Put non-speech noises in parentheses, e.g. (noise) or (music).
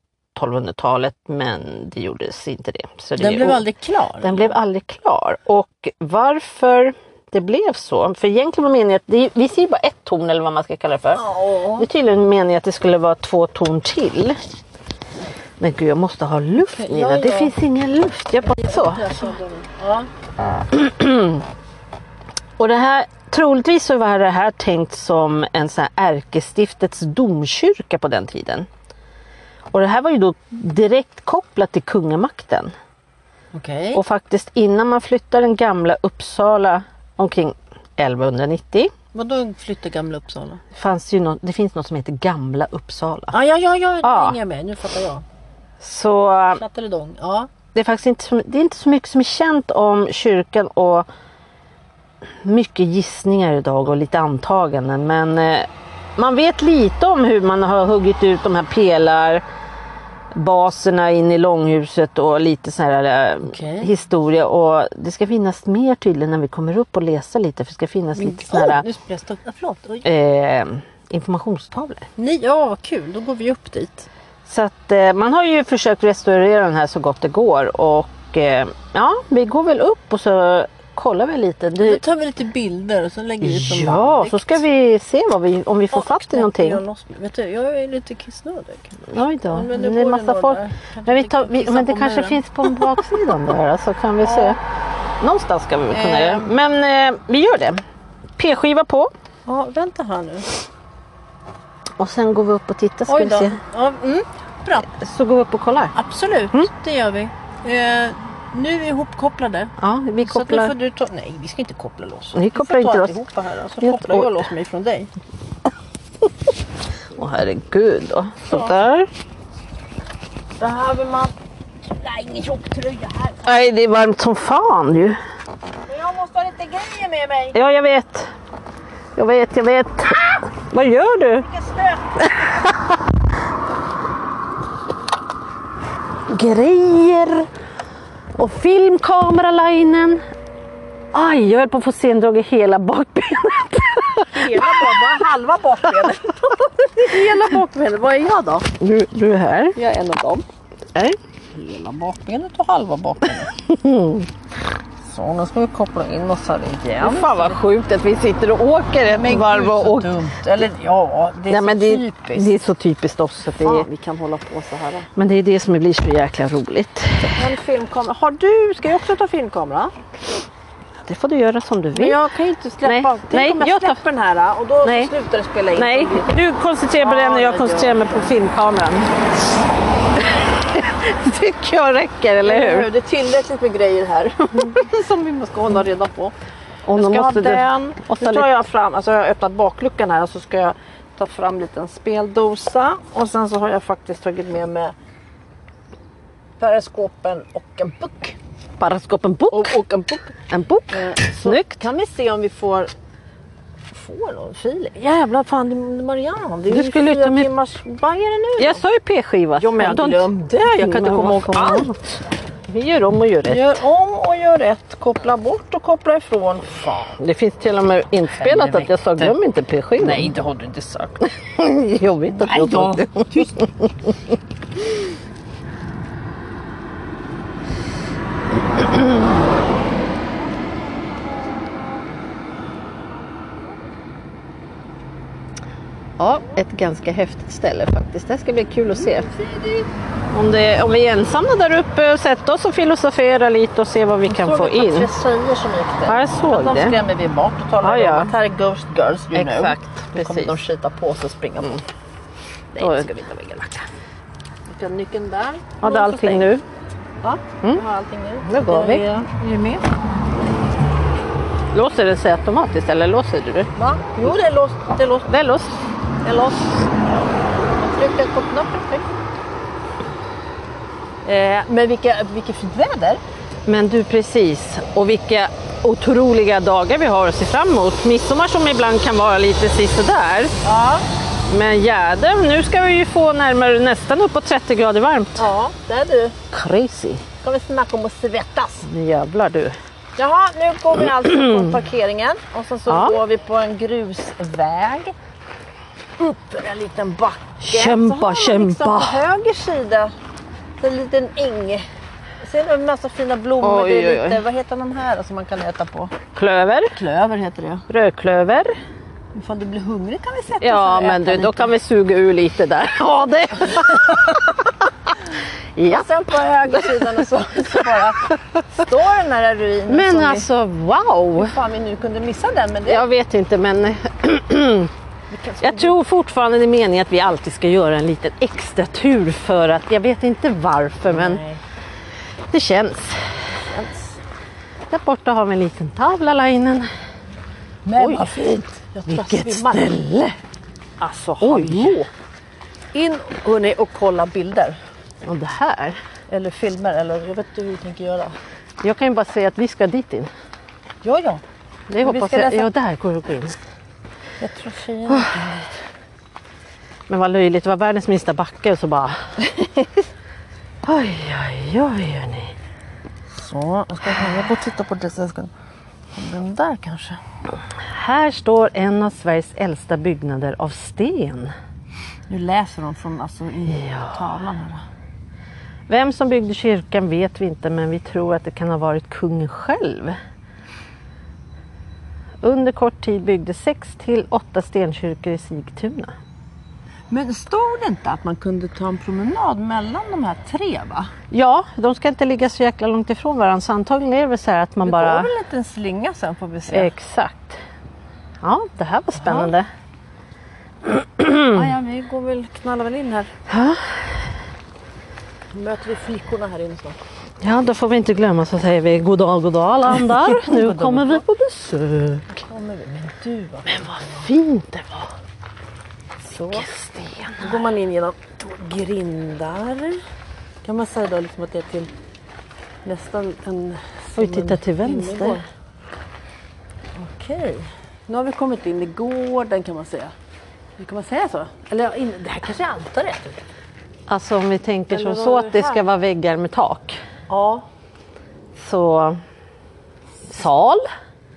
1200-talet men det gjordes inte det. Så det Den är blev o- aldrig klar. den blev aldrig klar. Och varför det blev så? För egentligen var meningen att, det, vi ser ju bara ett torn eller vad man ska kalla det för. Ja. Det är tydligen meningen att det skulle vara två torn till. Men gud jag måste ha luft Okej, Nina, ja, det ja. finns ingen luft. Jag bara så. Ja. Och det här, troligtvis så var det här tänkt som en sån här ärkestiftets domkyrka på den tiden. Och det här var ju då direkt kopplat till kungamakten. Okej. Och faktiskt innan man flyttar den gamla Uppsala omkring 1190 Vadå flytta Gamla Uppsala? fanns ju något, det finns något som heter Gamla Uppsala. Ah, ja, ja, ja, nu Ja. hänger jag med. Nu fattar jag. Så Platteledång. Ja. det är faktiskt inte, så- det är inte så mycket som är känt om kyrkan och mycket gissningar idag och lite antaganden men eh, man vet lite om hur man har huggit ut de här pelarbaserna in i långhuset och lite så här eh, Okej. historia och det ska finnas mer tydligen när vi kommer upp och läser lite för det ska finnas lite sån Oj, här nu blev jag stopp. Ah, förlåt. Oj. eh, informationstavlor. Nej, ja, vad kul. Då går vi upp dit. Så att eh, man har ju försökt restaurera den här så gott det går och eh, ja, vi går väl upp och så kollar vi lite. Då Det, tar vi lite bilder och så lägger vi ut dem ja, så ska vi se vad vi, om vi får fatt i någonting. Vet du, jag är lite kissnödig. Oj då, men det nu är går det massa någon folk. där. Kanske Men, vi vi tar, kan vi, kissa men det på kanske muren. finns på baksidan (laughs) där så kan vi se. Någonstans ska vi väl kunna Eh. göra Men eh, vi gör det. P-skiva på Ja, vänta här nu. och sen går vi upp och tittar. Ska Oj vi då. se. Ja, mm, bra. Så går vi upp och kollar. Absolut, det gör vi. Eh, nu är vi ihopkopplade. Ja, vi Så att nu får kopplar. du ta... Nej, vi ska inte koppla loss. Ni Vi kopplar får ta inte loss. alltihopa Här, alltså, Helt kopplar jag ord. loss mig från dig. Åh herregud då. Sådär. Behöver man... Nej, ingen tjocktröja här. Nej, det är varmt som fan ju. Men jag måste ha lite grejer med mig. Ja, jag vet. Jag vet, jag vet. Ah! Vad gör du? Vilken stöt! Grejer. Åh, Och filmkameralinen. Aj, jag höll på att få sendrag i hela bakbenet. Hela bara, halva bakbenet. Hela bakbenet, vad är jag då? Du, du är här. Jag är en av dem. Nej. Hela bakbenet och halva bakbenet. (laughs) Så nu ska vi koppla in oss här igen. Fan vad sjukt att vi sitter och åker ett Men varv gud, och så åker. dumt. Eller ja, det är Nej, så men det, typiskt. det är så typiskt oss. Så att det är, Fan, vi kan hålla på så här. men det är det som blir så jäkla roligt. En filmkamera. Har du, ska jag också ta filmkamera? Det får du göra som du Men vill. jag kan ju inte släppa. Nej, Tänk nej, om jag, jag tar- släpper den här och då Nej. slutar det spela in. Nej, du koncentrerar på den och jag koncentrerar mig på filmkameran. (laughs) tycker jag räcker, eller Eller hur? hur? Det är tillräckligt med (laughs) grejer här som vi måste hålla reda på. Och Jag då ska måste du- ha den. och så Nu tar lite- jag fram, alltså jag har öppnat bakluckan här och så ska jag ta fram en liten speldosa. Och sen så har jag faktiskt tagit med mig periskopen och en puck. Bara skapa en bok. Och, och en puck. Eh, En bok. Snyggt. Kan vi se om vi får Får någon fil? Jävlar fan det är Marianne, det är Du ju skulle ju fyra ta med- timmars... Vad är det nu? Jag sa ju P-skiva. Jo men jag Don't- glömde, jag kan inte Men komma vad ihåg fan. allt. Vi gör om och gör rätt. Gör om och gör rätt, koppla bort och koppla ifrån. Fan. Det finns till och med inspelat att jag sa Helvete. glöm inte P-skivan. Nej det har du inte sagt. (laughs) jag vet att Nej jag då. tog det. Tyst. (clears throat) Ja, ett ganska häftigt ställe faktiskt. Det här ska bli kul att se. Om, det, om vi är ensamma där uppe och sätter oss och filosoferar lite och ser vad vi kan få Såg du att in. Tre tjejer som gick där. Ja, jag såg Att de det. skrämde vi bort och talade Ja, ja. om att här är Ghost Girls you know. Exakt, Då kommer precis. de skita på sig och springa på. Nej, det ska vi inte vara elaka. Vi har nyckeln där. Har du allting nu? Ja, har allting nu. Nu går vi. Är är du med? Låser den sig automatiskt eller låser du? det? Va? Jo, det är låst. Det är låst. Det är låst. Det är låst. Jag tryckte på knappen. Tryck. Eh, men vilka, vilket fint väder. Men du precis, och vilka otroliga dagar vi har att se fram emot. Midsommar som ibland kan vara lite sisådär. Ja. Men jäder, nu ska vi ju få närmare nästan uppåt 30 grader varmt. ja, det är du. Crazy. Ska vi snacka om att svettas. Nu jävlar du. Jaha, nu går vi (clears throat) alltså från parkeringen och sen så Ja. går vi på en grusväg. Upp för en liten backe. Kämpa, så har man Liksom kämpa. på höger sida en liten äng. Ser du en massa fina blommor? Oj, det är oj, oj. lite, Vad heter de här som man kan äta på? Klöver, Klöver heter det. rödklöver. Ifall du blir hungrig kan vi sätta Ja, oss här och men äta du, då lite. kan vi suga ur lite där. (laughs) Ja, det. (laughs) ja. Sen på högersidan och så, så bara står den här ruinen Men som alltså wow! vi, fan, vi nu kunde missa den. Men det, Jag vet inte, men vi kanske jag tror fortfarande det är meningen att vi alltid ska göra en liten extra tur för att jag vet inte varför, men Nej. det känns. Där borta har vi en liten tavla, Lainen. Men Oj. vad fint! Jag tror jag Vilket svimmar. ställe! Alltså hallå! Oj! In hörni och kolla bilder. Och det här. Eller filmer eller jag vet inte hur vi tänker göra. Jag kan ju bara säga att vi ska dit in. Ja, ja. Det vi hoppas ska jag. läsa- Ja, där går det att gå in. Jag tror tjejerna... Men vad löjligt, det var världens minsta backe och så bara... (laughs) oj, oj, oj hörni. Så, jag ska jag gå och titta på det sen. Ska... Den där kanske? Här står en av Sveriges äldsta byggnader av sten. Nu läser de från alltså, i tavlan här. Vem som byggde kyrkan vet vi inte men vi tror att det kan ha varit kungen själv. Under kort tid byggdes sex till åtta stenkyrkor i Sigtuna. Men stod det inte att man kunde ta en promenad mellan de här tre va? Ja, de ska inte ligga så jäkla långt ifrån varandra så antagligen är det väl så här att man Det bara... går väl en liten slinga sen får vi se. Exakt. Ja, det här var spännande. Ja, ja, vi går väl, knallar väl in här. Möter vi flickorna här inne snart? Ja, då får vi inte glömma så säger vi god dag, god dag alla andar. (laughs) Nu kommer vi på besök. Kommer vi? Men du vad Men vad fint det var. Så. Sten. Då går man in genom två grindar. Kan man säga då liksom att det är till nästan en... Oj, som titta en till vänster. innergård. Okej. Nu har vi kommit in i gården kan man säga. Kan man säga så? Eller ja, in, det här kanske är altaret? Alltså om vi tänker som Eller vad så var det att det här? ska vara väggar med tak. Ja. Så sal.